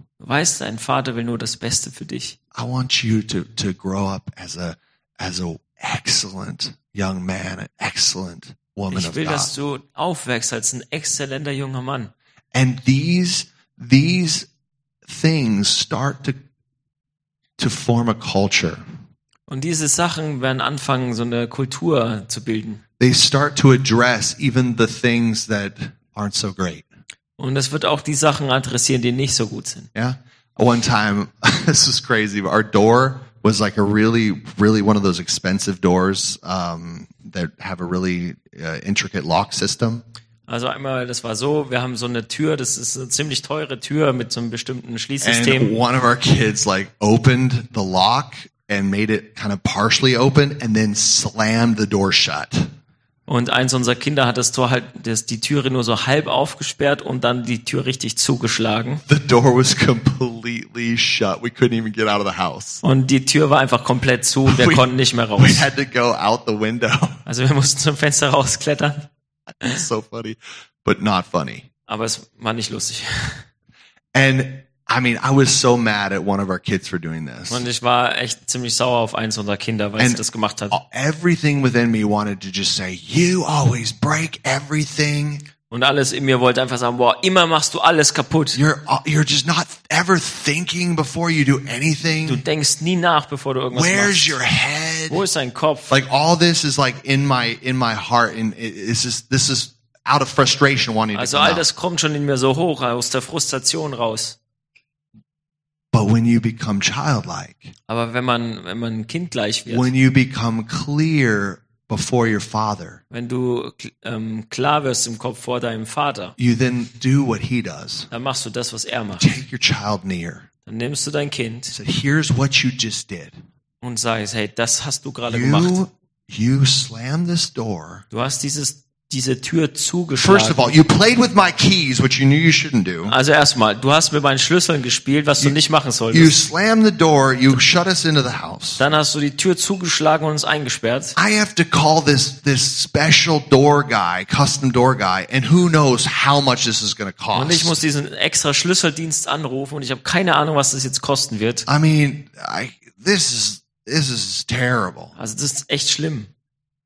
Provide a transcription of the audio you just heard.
Du weißt, dein Vater will nur das Beste für dich. I want you to to grow up as a as a excellent young man, an excellent woman Ich of will, God. dass du aufwächst als ein exzellenter junger Mann. And these these things start to to form a culture. Und diese Sachen werden anfangen, so eine Kultur zu bilden. they start to address even the things that aren't so great. Und es wird auch die Sachen adressieren, die nicht so gut sind. Yeah. One time, this was crazy. But our door was like a really, really one of those expensive doors um, that have a really uh, intricate lock system. Also einmal, das war so, wir haben so eine Tür, das ist eine ziemlich teure Tür mit so einem bestimmten And Schließsystem. one of our kids like opened the lock and made it kind of partially open and then slammed the door shut. Und eins unserer Kinder hat das Tor halt, das, die Türe nur so halb aufgesperrt und dann die Tür richtig zugeschlagen. The door was completely shut. We couldn't even get out of the house. Und die Tür war einfach komplett zu und wir We- konnten nicht mehr We raus. had to go out the window. Also wir mussten zum Fenster rausklettern. It's so funny, but not funny. Aber es war nicht lustig. And I mean, I was so mad at one of our kids for doing this. Und ich war echt ziemlich sauer auf eins unserer Kinder, weil sie And- das gemacht hat. Uh, Everything within me wanted to just say, You always break everything. Und alles in mir wollte einfach sagen, boah, immer machst du alles kaputt. You're, uh, you're just not ever thinking before you do Du anything. denkst nie nach, bevor du irgendwas Where's machst. your head? head? Wo ist sein Kopf? Like all this is like in my in my heart, and it, it's just this is out of frustration wanting to Also come all out. das kommt schon in mir so hoch, aus der Frustration raus. But when you become childlike, Aber wenn man, wenn man kindgleich wird, when you become clear before your father, wenn du ähm, klar wirst im Kopf vor deinem Vater, you then do what he does. dann machst du das, was er macht. Take your child near. Dann nimmst du dein Kind Say, here's what you just did. und sagst, hey, das hast du gerade gemacht. You you slammed this door. Du hast dieses, diese Tür First of zugeschlagen. all, you played with my keys, which you knew you shouldn't do. Also erstmal, du hast mit meinen Schlüsseln gespielt, was du nicht machen You solltest. slammed the door. You shut us into the house. Dann hast du die Tür zugeschlagen und uns eingesperrt. I have to call this this special door guy, custom door guy, and who knows how much this is going to Und ich cost. muss diesen extra Schlüsseldienst anrufen und ich habe keine Ahnung, was das jetzt kosten wird. I mean, I this is this is terrible. Also das ist echt schlimm.